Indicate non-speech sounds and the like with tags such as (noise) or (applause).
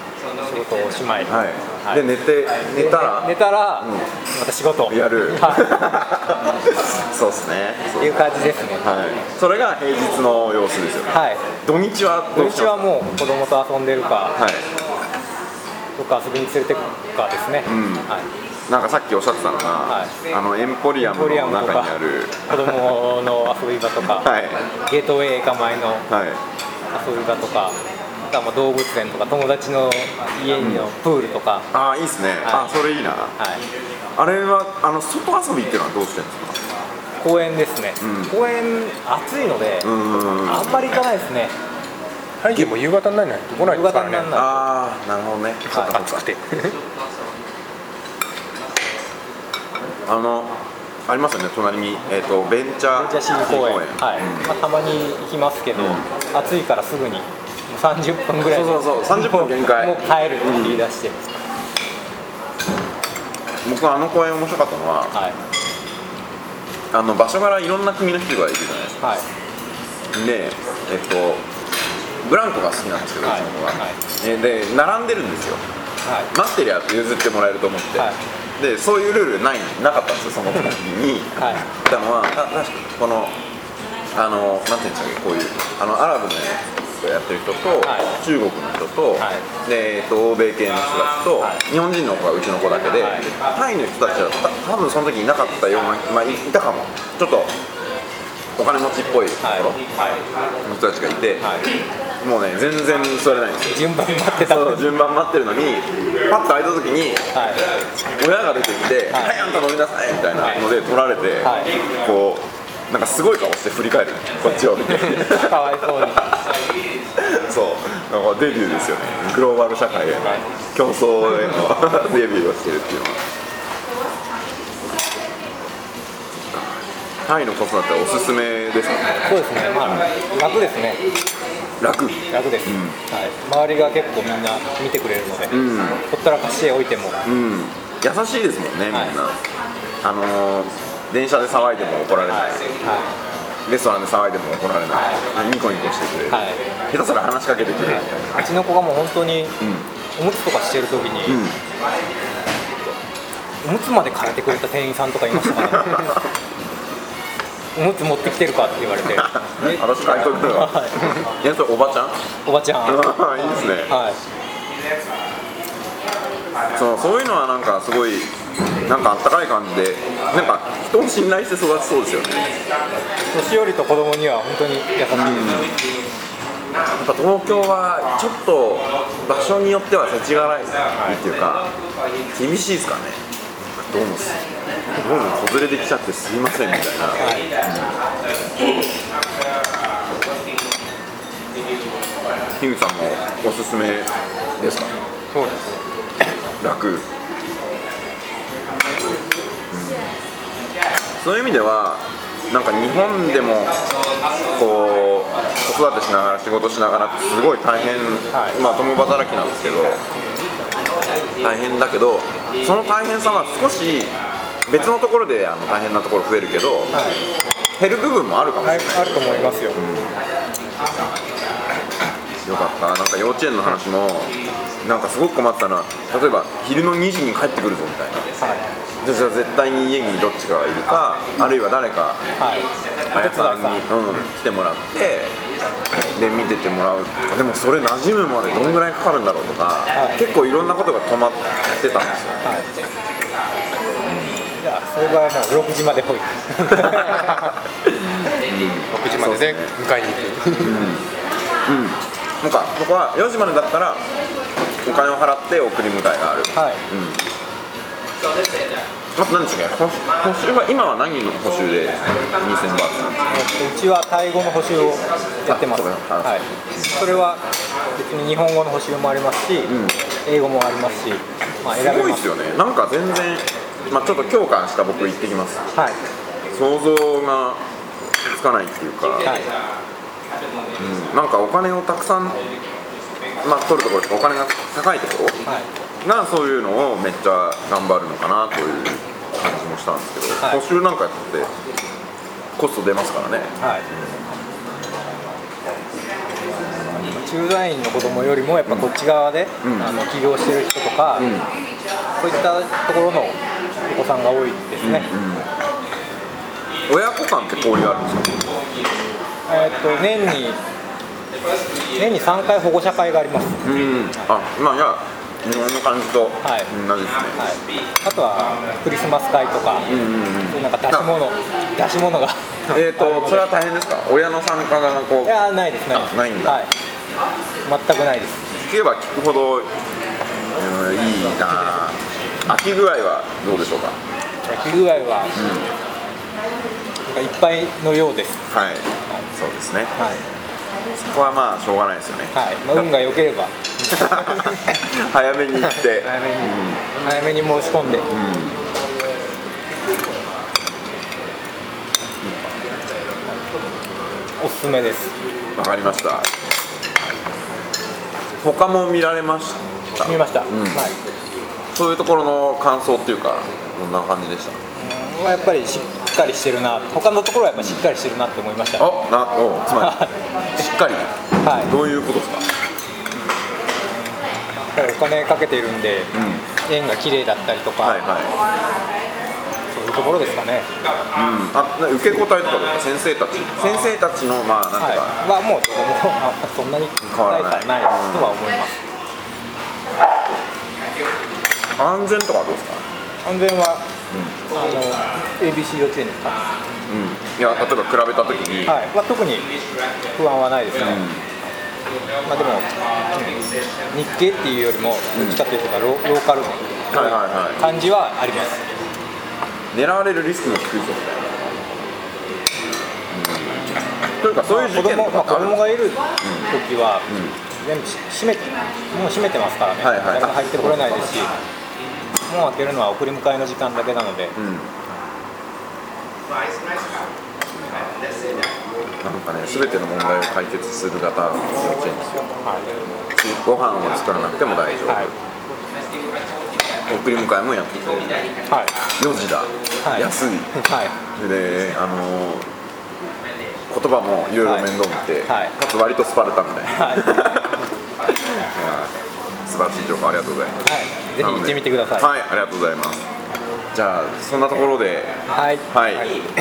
仕事おしまい、はい、はいで寝て寝たら寝たら、んまた仕事やるはそうっすねいっていう感じですねはい、それが平日の様子ですよねはい土日は土どうし日はようもう子供と遊んでるかはいどっか遊びに連れてくかですね、んはいなんかさっきおっしゃってたのが、はいあのエンポリアムポリアのムと中かにある子供の遊び場とか、はいゲートウェイ駅前のはい遊び場とかあとはまあ動物園とか友達の家のプールとか、ああいいっすね、あそれいいなはい、あれはあの外遊びっていうのはどうしてるんですか公園ですね、うん公園暑いので、うんうんうんあんまり行かないですね会議も夕方にならないと来ないですからね夕方にならないああなるほどね、そっかそっか暑くてあのありますよね隣に、えー、とベンチャーじゃあ新公園、公園はいまあ、たまに行きますけど、うん暑いからすぐにもう30分ぐらいでそうそうそう30分限界もうもう帰るって言い出して、僕はあの公園面白かったのははいあの場所柄いろんな国の人がいるじゃないですはいかでえっ、とブランコが好きなんですけど、うちはいの子が、はいえで並んでるんですよはい待ってりゃ譲ってもらえると思って、はでそういうルールないなかったんですよその時にはいだからまあた確かこのあのなんていうんでしたっけこういうあのアラブのやってる人と、はい中国の人と,、はでえっと欧米系の人たちと、はい日本人の子がうちの子だけで、はいタイの人たちはた多分その時いなかったような、まあ、いいたかもちょっとお金持ちっぽいとこはい、ろはの人たちがいて、い、もうね全然座れないん (laughs) ですよ順番待ってたそう順番待ってるのにパッと開いた時にはい、親が出てきて「はいはい、あんた飲みなさい」みたいなので取られて、はいこうなんかすごい顔して振り返るこっちを見てかわいそうに (laughs) そうなんかデビューですよねグローバル社会への競争へ (laughs) のデビューをしてるっていうのはタイの子育てはおすすめですかそうですね、まあ、楽ですね楽楽です、うんはい、周りが結構みんな見てくれるので、んほったらかしておいても、うん優しいですもんねみんな、はいあのー電車で騒いでも怒られない、はレストランで騒いでも怒られない、はあニコニコしてくれる、いはい、下手すら話しかけてくれる、うちの子がもう本当にうおむつとかしてる時に、ん、おむつまで変えてくれた店員さんとかい (laughs) ましたからねおむつ持ってきてるかって言われて私買いとくのははいやそれおばちゃんおばちゃん、はあーいいですねい、そうそういうのはなんかすごいなんかあったかい感じでなんか人を信頼して育ちそうですよね年寄りと子供には本当に優しいです、やっぱ東京はちょっと場所によっては世知辛いっていうか厳しいですかねどうもすどうも子連れできちゃってすいませんみたいな樋口さんもおすすめですかそうですね楽、うんそういう意味ではなんか日本でもこう子育てしながら仕事しながらってすごい大変、はいまあ共働きなんですけど大変だけどその大変さは少し別のところであの大変なところ増えるけど、減る部分もあるかもしはれない、、いあると思いますよ、よかったなんか幼稚園の話もなんかすごく困ったな例えば昼の2時に帰ってくるぞみたいなはいじゃあじゃあ絶対に家にどっちかがいるかあるいは誰かはい、綾さんに、うん、来てもらってで見ててもらうでもそれ馴染むまでどんぐらいかかるんだろうとかい結構いろんなことが止まってたんですよはい。じゃあ、それがもう6時まで (laughs) 保育。 6時までで迎えに行うく、んなんか僕は4時までだったらお金を払って送り迎えがあるはい。あと何でしたっけ補補習は今は何の補習で2000バーツなんですかえっとうちはタイ語の補習をやってます。あそうかはい。それは別に日本語の補習もありますし、ん英語もありますし、まあ選すべごいでま。すすよねなんか全然まあちょっと共感した僕行ってきますはい。想像がつかないっていうか、はい。うんなんかお金をたくさん、まあ、取るところとかお金が高いところはい。がそういうのをめっちゃ頑張るのかなという感じもしたんですけど、はい補習なんかやってコスト出ますからねはい。駐在員の子供よりもやっぱこっち側で、うんあの起業してる人とか、うんそういったところのお子さんが多いですね。親子間って交流あるんですかえーっと年に年に3回保護者会があります、はうんあまあいや日本の感じとはい同じですね、い、あとはクリスマス会とか、そういうなんか出し物出し (laughs) 物がえっ、とそれは大変ですか親の参加がこういやーないですねあないんだはい、全くないです聞けば聞くほど、うん、いいなあ飽き具合はどうでしょうか焼き具合は、なんかいっぱいのようですはいそうですねはい、そこはまあしょうがないですよねはいまあ、運が良ければ (laughs) 早めに行って早めに、早めに申し込んで、おすすめですわかりました他も見られまし見ました、んはいそういうところの感想っていうかどんな感じでしたまあやっぱりしっかりしてるな他のところはやっぱしっかりしてるなって思いました、はあなおつ (laughs) まりしっかりい、やっどういうことですか (laughs) ぱりお金かけてるんで、うん円が綺麗だったりとか、はいはいそうるところですかね、あな受け答えとかどうか先生たち先生たちのまあなんはていうい、か、はもうどこも (laughs) あそんなに変わら大ない差ないとは思います、安全とかはどうですか安全は、あの ABC 幼稚園ですか、うんいや例えば比べた時に、はいまあ、特に不安はないですね、まあ、でも、うん日系っていうよりも、どっちかというとロローカルはいはいはい感じはあります。狙われるリスクの低いぞみたいな、うんというかそういう事件とまかあってあ子るんで供すかがいる時は、全部し閉めてもう閉めてますからね、はいはい誰も入ってこれないですし門を開けるのは送り迎えの時間だけなので、うんなんかね、全ての問題を解決する型の幼稚園ですよご飯を作らなくても大丈夫、はい送り迎えもやっててはい4時だ、はい安いはいであの言葉もいろいろ面倒見て、はいはいかつ割とスパルタみたいな、はい素晴らしい情報ありがとうございますはい、ぜひ行ってみてください。はいありがとうございますじゃあそんなところではい、はい、